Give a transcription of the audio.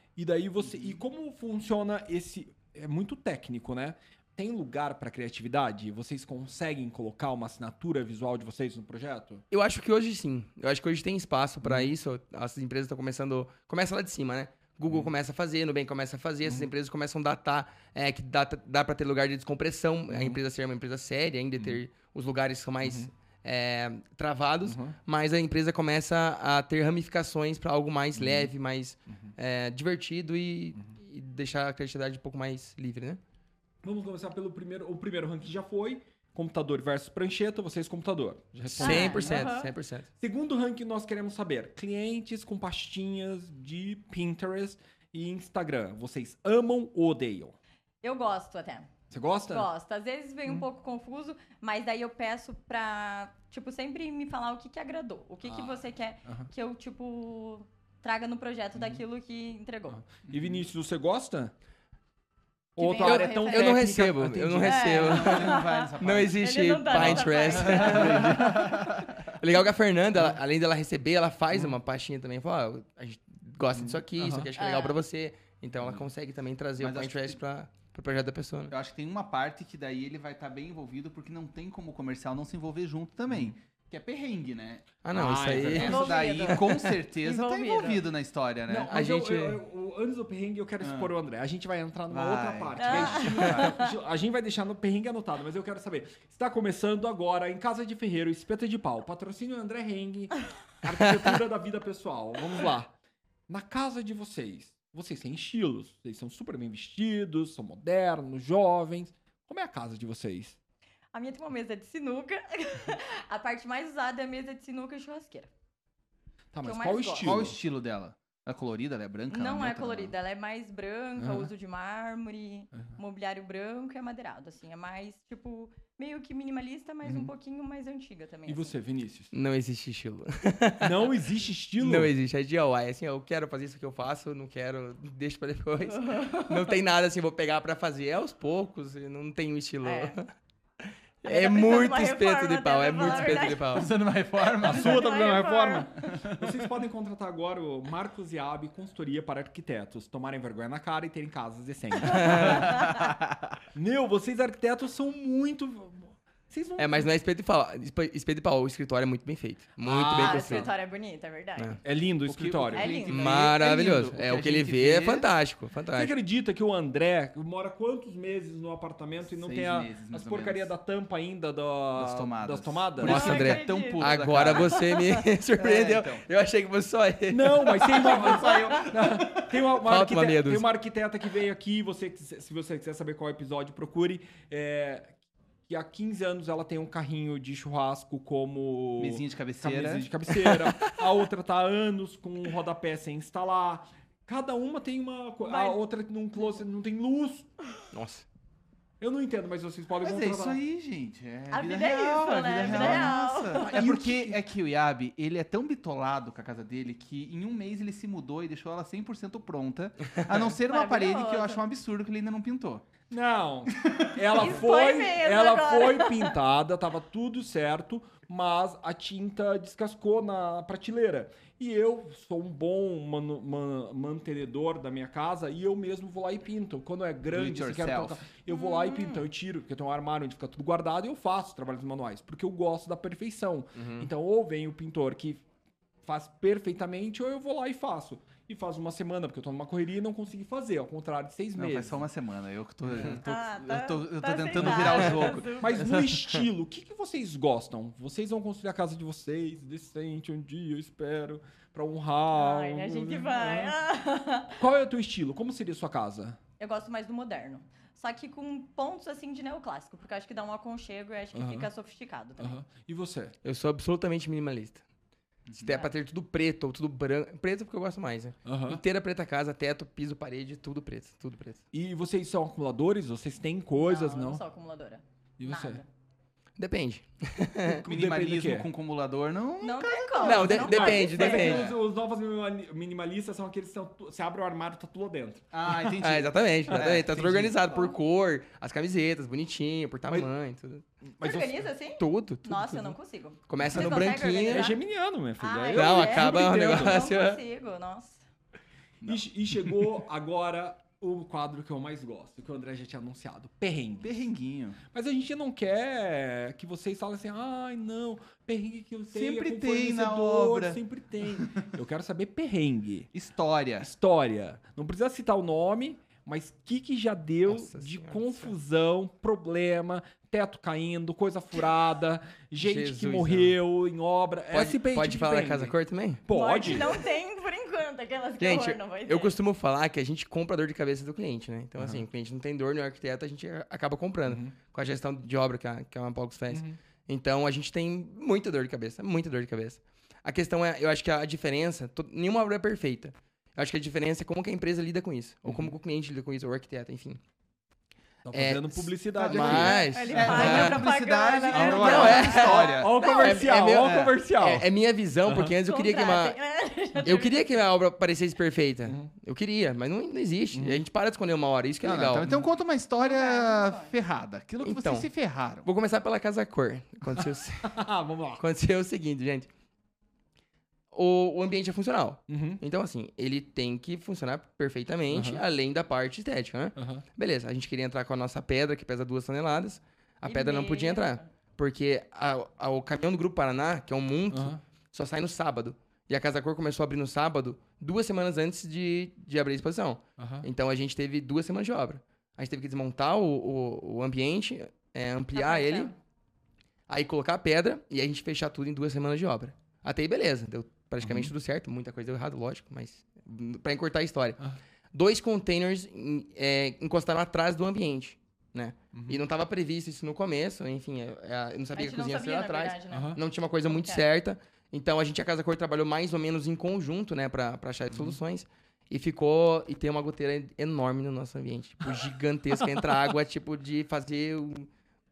E daí você. E como funciona esse. É muito técnico, né? Tem lugar pra criatividade? Vocês conseguem colocar uma assinatura visual de vocês no projeto? Eu acho que hoje sim. Eu acho que hoje tem espaço pra Uhum. isso. As empresas estão começando. Começa lá de cima, né? Google Uhum. começa a fazer, Nubank começa a fazer, essas empresas começam a datar, é, que dá, dá para ter lugar de descompressão, Uhum. a empresa ser uma empresa séria, ainda ter os lugares que são mais é, Uhum. travados, mas a empresa começa a ter ramificações pra algo mais Uhum. leve, mais é, divertido e, e deixar a criatividade um pouco mais livre, né? Vamos começar pelo primeiro. O primeiro ranking já foi. Computador versus prancheta, vocês computador. Já respondi. 100%, aham. 100%. Segundo ranking nós queremos saber: clientes com pastinhas de Pinterest e Instagram. Vocês amam ou odeiam? Eu gosto até. Você Tá. gosta? Gosto. Às vezes Hum. vem um pouco confuso, mas daí eu peço pra, tipo, sempre me falar o que que agradou. O que que Ah, você quer aham. que eu, tipo, traga no projeto Uhum. daquilo que entregou. Aham. E Vinícius, você gosta? Ou vem tua uma área é tão Eu não técnica- recebo, eu Entendi. não recebo. Não, ele não vai nessa Não parte. existe Ele não dá nessa Pinterest. O legal é que a Fernanda, ela- além dela receber, ela faz uma pastinha também. Fala, ó, a gente gosta disso aqui, isso aqui acho que é legal É. pra você. Então ela consegue também trazer Mas o acho que Pinterest pra, pro projeto da pessoa. né? Eu acho que tem uma parte que daí ele vai estar bem envolvido, porque não tem como o comercial não se envolver junto também. Que é perrengue, né? Ah, não, Ah, isso é aí. verdade. Essa daí, com certeza, tá Envolvido. envolvido na história, né? Não, A mas eu- gente- Ah. eu- eu- antes do perrengue, eu quero expor o André. A gente vai entrar numa Vai. outra parte. Ah. Mas, Gil, A gente vai deixar no perrengue anotado, mas eu quero saber. Está começando agora em Casa de Ferreiro, Espeta de Pau. Patrocínio André Heng, Arquitetura da Vida Pessoal. Vamos lá. Na casa de vocês, vocês têm estilos. Vocês são super bem vestidos, são modernos, jovens. Como é a casa de vocês? A minha tem uma mesa de sinuca. a parte mais usada é a mesa de sinuca e churrasqueira. Tá, mas Que eu qual o mais gosto. estilo? Qual o estilo dela? Ela é colorida, ela é branca? ela não é neutra, colorida, ela é mais branca, Aham. uso de mármore, mobiliário branco e amadeirado, assim. É mais, tipo, meio que minimalista, mas um pouquinho mais antiga também. E assim. você, Vinícius? Não existe estilo. Não existe estilo? Não existe, é DIY. Assim, eu quero fazer isso que eu faço, não quero, deixa pra depois. Não tem nada assim, vou pegar pra fazer. É aos poucos, e não tem um estilo. É. Ela É, tá muito pensando numa espeto de reforma pau, dela, é pra muito falar a espeto de verdade. pau. Tá Usando uma reforma? A sua tá Vai, fazendo reforma. reforma? Vocês podem contratar agora o Marcos Iabe Consultoria para Arquitetos, tomarem vergonha na cara e terem casas decentes. Meu, vocês arquitetos são muito... Vocês vão... É, mas não é espeto de pau. Espeto de pau, o escritório é muito bem feito. Muito Ah, bem Ah, o construído. escritório é bonito, é verdade. É. É lindo o O que- o escritório. que É ele lindo. vê é Maravilhoso. lindo. É, o que a ele gente vê é fantástico, Você fantástico. acredita que é o André mora quantos meses no apartamento e não Seis tem a, meses, mais as ou porcaria da menos. tampa ainda da- Das tomadas. das tomadas? Por isso Nossa, que ele André. é tão puro da Agora cara. você me surpreendeu. É, então. Eu achei que fosse só ele. Não, mas tem uma, tem uma, uma Falta uma arquiteta, meia tem dúzia. uma arquiteta que veio aqui, você, se você quiser saber qual episódio, procure. é, que há 15 anos ela tem um carrinho de churrasco como... Mesinha de cabeceira. então. Camisinha de cabeceira. a outra tá há anos com um rodapé sem instalar. Cada uma tem uma... co- Vai. A outra num closet não tem luz. Nossa. Eu não entendo, mas vocês podem Mas é contratar. isso aí, gente. É A vida, vida é real, isso, é né? Vida A vida é real. real. nossa. É porque é que o Yabi, ele é tão bitolado com a casa dele que em um mês ele se mudou e deixou ela 100% pronta. A não ser uma parede que eu acho um absurdo que ele ainda não pintou. Não. Ela Isso foi, foi mesmo ela agora. foi pintada, tava tudo certo, mas a tinta descascou na prateleira. E eu sou um bom manu- man- mantenedor da minha casa e eu mesmo vou lá e pinto. Quando é grande, it assim, quero yourself. colocar- eu vou lá e pinto, Hum. eu tiro, porque eu tenho um armário onde fica tudo guardado e eu faço trabalhos manuais, porque eu gosto da perfeição. Uhum. Então, ou vem o pintor que faz perfeitamente, ou eu vou lá e faço. E faz uma semana, porque eu tô numa correria e não consegui fazer, ao contrário de seis Não, meses. faz só uma semana. Eu que tô, eu tô, Ah, eu tá- tô- eu tô tá sem tentando nada, virar o jogo. super. Mas no estilo, o que, que vocês gostam? Vocês vão construir a casa de vocês, decente, um dia, eu espero, pra honrar. Ai, a um- gente vai. Ah. Qual é o teu estilo? Como seria a sua casa? Eu gosto mais do moderno. Só que com pontos assim de neoclássico, porque eu acho que dá um aconchego e acho que Aham. fica sofisticado também. Aham. E você? Eu sou absolutamente minimalista. Se der pra ter tudo preto ou tudo branco. Preto porque eu gosto mais, né? Aham. Inteira preta casa, teto, piso, parede, tudo preto. Tudo preto. E vocês são acumuladores? Vocês têm coisas? não, eu Não. não sou acumuladora. E você? Nada. Depende. É, Minimalismo quê? com acumulador não. Não tem como. Não, de- pode depende, ser. É, depende. que Os, os novos minimali- minimalistas são aqueles que são tu- você abre o armário e tá tudo lá dentro. Ah, entendi. Ah, exatamente, exatamente. tá entendi. tudo organizado por cor, as camisetas, bonitinho, por tamanho, tudo. Mas Organiza assim? Tudo, tudo. Nossa, eu tudo. não consigo. Começa Vocês no conseguem branquinho. É organizar? geminiano, minha filha. Ah, Eu- Não, é? acaba um o negócio. né? Não consigo, nossa. E, che- e chegou agora o quadro que eu mais gosto, que o André já tinha anunciado. Perrengue. Perrenguinho. Mas a gente não quer que vocês falem assim, ai não, perrengue que eu tenho. Sempre é com tem na fornecedor, obra." Sempre tem. Eu quero saber perrengue. História. História. Não precisa citar o nome, mas o que, que já deu Nossa de Senhora do confusão, problema, teto caindo, coisa furada, gente que Jesus, morreu em obra. Pode, Esse pe- pode tipo de falar da perrengue. Casa Cor também? Pode. Não tem, por enquanto, aquelas que Gente, horror, não vai Eu ter. costumo falar que a gente compra a dor de cabeça do cliente, né? Então, assim, o cliente não tem dor no arquiteto, a gente a- acaba comprando Uhum. com a gestão de obra que a, que a Ampogos faz. Uhum. Então, a gente tem muita dor de cabeça, muita dor de cabeça. A questão é, eu acho que a diferença, to- nenhuma obra é perfeita. Eu acho que a diferença é como que a empresa lida com isso, ou como Uhum. que o cliente lida com isso, ou o arquiteto, enfim. Tá É, tá fazendo publicidade aqui. Mas... Ele É, paga pra pagar, publicidade. né? Agora, Não, é. Olha história. o comercial, é- é meu- olha o comercial. É, é minha visão, porque antes eu queria que uma, Contratem. Eu queria que a obra parecesse perfeita. Eu queria, mas não, não existe. E a gente para de esconder uma hora, isso que é Uhum. Não, não, legal. então, então conta uma história ferrada. Aquilo que Então. vocês se ferraram. Vou começar pela Casa Cor. Aconteceu, Ah, Vamos lá. aconteceu o seguinte, gente. O, o ambiente é funcional. Uhum. Então, assim, ele tem que funcionar perfeitamente, além da parte estética, né? Aham. Beleza, a gente queria entrar com a nossa pedra, que pesa duas toneladas. A pedra não podia Beleza. entrar. Porque a- a- o caminhão do Grupo Paraná, que é um Munk, Aham. só sai no sábado. E a Casa Cor começou a abrir no sábado, duas semanas antes de, de abrir a exposição. Aham. Então a gente teve duas semanas de obra. A gente teve que desmontar o, o- o ambiente, é, ampliar Tá ele, bacana. aí colocar a pedra e a gente fechar tudo em duas semanas de obra. Até aí, beleza. Deu praticamente Uhum. tudo certo. Muita coisa deu errado, lógico, mas hum, pra encurtar a história. Ah. Dois containers em- é, encostaram atrás do ambiente, né? Uhum. E não estava previsto isso no começo, enfim, é- é, eu não A sabia que gente a não sabia, cozinha seria na atrás. verdade, né? Aham. Não tinha uma coisa muito Como que certa. Então a gente, a Casa Cor, trabalhou mais ou menos em conjunto, né, pra, pra Uhum. achar soluções. E ficou. E tem uma goteira enorme no nosso ambiente. Tipo, gigantesca. Entra água, tipo, de fazer. um-